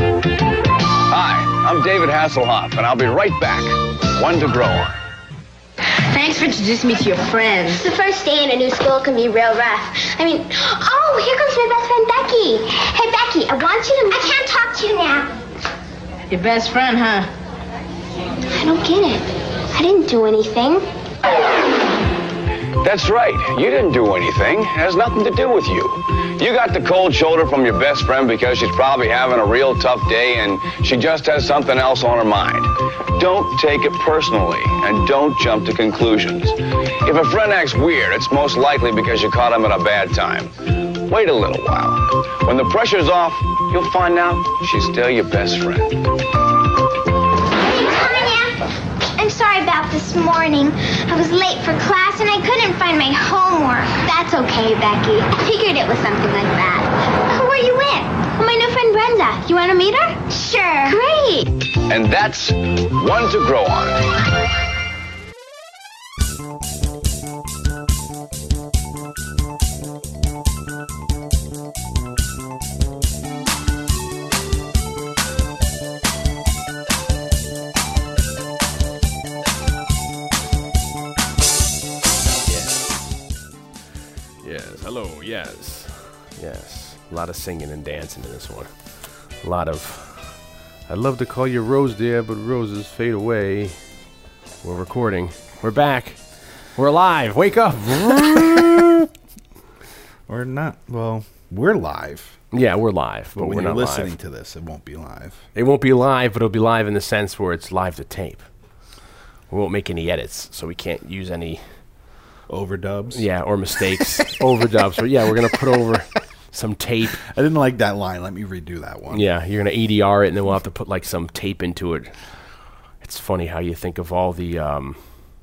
Hi, I'm David Hasselhoff, and I'll be right back. One to grow on. Thanks for introducing me to your friends. The first day in a new school can be real rough. I mean, oh, here comes my best friend Becky. Hey, Becky, I want you to. I can't talk to you now. Your best friend, huh? I don't get it. I didn't do anything. That's right. You didn't do anything. It has nothing to do with you. You got the cold shoulder from your best friend because she's probably having a real tough day and she just has something else on her mind. Don't take it personally and don't jump to conclusions. If a friend acts weird, it's most likely because you caught him at a bad time. Wait a little while. When the pressure's off, you'll find out she's still your best friend. I'm sorry about this morning. I was late for class and I couldn't find my homework. That's okay, Becky. I figured it was something like that. Who are you with? Well, my new friend Brenda. You want to meet her? Sure. Great. And that's one to grow on. Yes. Hello. Yes. Yes. A lot of singing and dancing in this one. A lot of. I'd love to call you Rose, dear, but roses fade away. We're recording. We're back. We're alive. Wake up. Or not. Well, we're live. yeah, we're live, but, But when we're you're not listening live. to this, it won't be live. It won't be live, but it'll be live in the sense where it's live to tape. We won't make any edits, so we can't use any Overdubs. yeah or mistakes, overdubs. But yeah, we're gonna put over some tape. I didn't like that line. Let me redo that one. Yeah, you're gonna ADR it, and then we'll have to put like some tape into it. It's funny how you think of all the um,